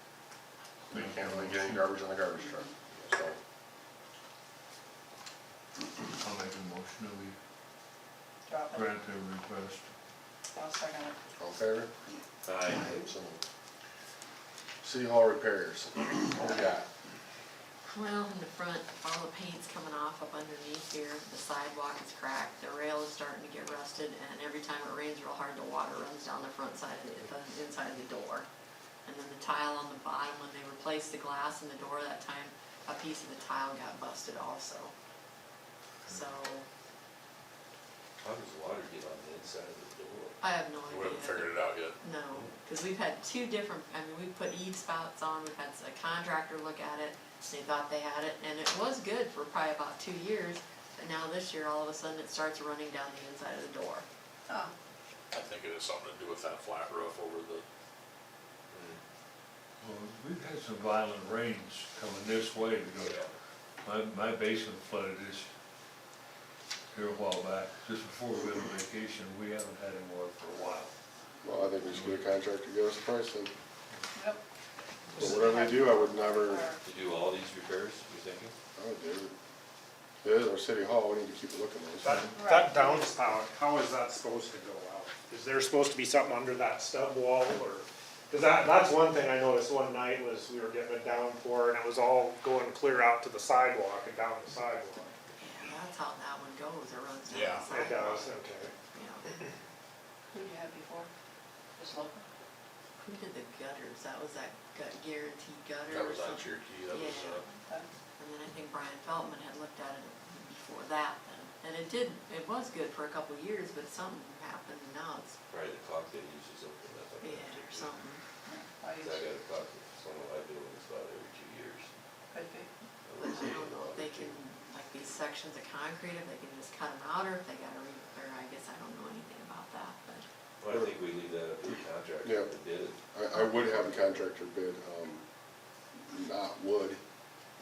They can't really get any garbage on the garbage truck, so. I'll make a motion that we Drop it. grant their request. I'll second it. All in favor? Aye. So moved. City Hall repairs, what we got? Well, in the front, all the paint's coming off up underneath here, the sidewalk is cracked, the rail is starting to get rusted, and every time it rains real hard, the water runs down the front side of the, the inside of the door. And then the tile on the bottom, when they replaced the glass in the door that time, a piece of the tile got busted also. So, How does water get on the inside of the door? I have no idea. We haven't figured it out yet. No, because we've had two different, I mean, we put eave spouts on, we've had a contractor look at it, they thought they had it, and it was good for probably about two years, but now this year, all of a sudden, it starts running down the inside of the door. Oh, I think it has something to do with that flat roof over the, Hmm. Well, we've had some violent rains coming this way, you know. My, my basement flooded this here a while back, just before we went on vacation, we haven't had any water for a while. Well, I think we should get a contractor to give us a price then. yep. But whatever they do, I would never, Or- To do all these repairs, you thinking? I would do it. It is our city hall, we need to keep a look at That, those. Right. that downspout, how is that supposed to go out? Is there supposed to be something under that stub wall or? Cause that, that's one thing I noticed one night was we were getting a downpour and it was all going clear out to the sidewalk and down the sidewalk. And that's how that one goes, it runs down Yeah, the sidewalk. It it does, okay. Yeah. Who did you have before? Just local? Who did the gutters, that was that gut- guaranteed gutter that or was on something? Cherokee, that was, Yeah. uh, Okay. And then I think Brian Feldman had looked at it before that then, and it did, it was good for a couple of years, but something happened, and now it's Probably the clock they use is up for that. bad or something. Why you- Cause I got a clock, that's one of my buildings about every two years. Could be. But I don't know if they can, like these sections of concrete, if they can just cut them out, or if they gotta re, or I guess I don't know anything about that, but. Well, I think we leave that up to the Yeah. contractor that did it. I, I would have a contractor bid, um, not wood.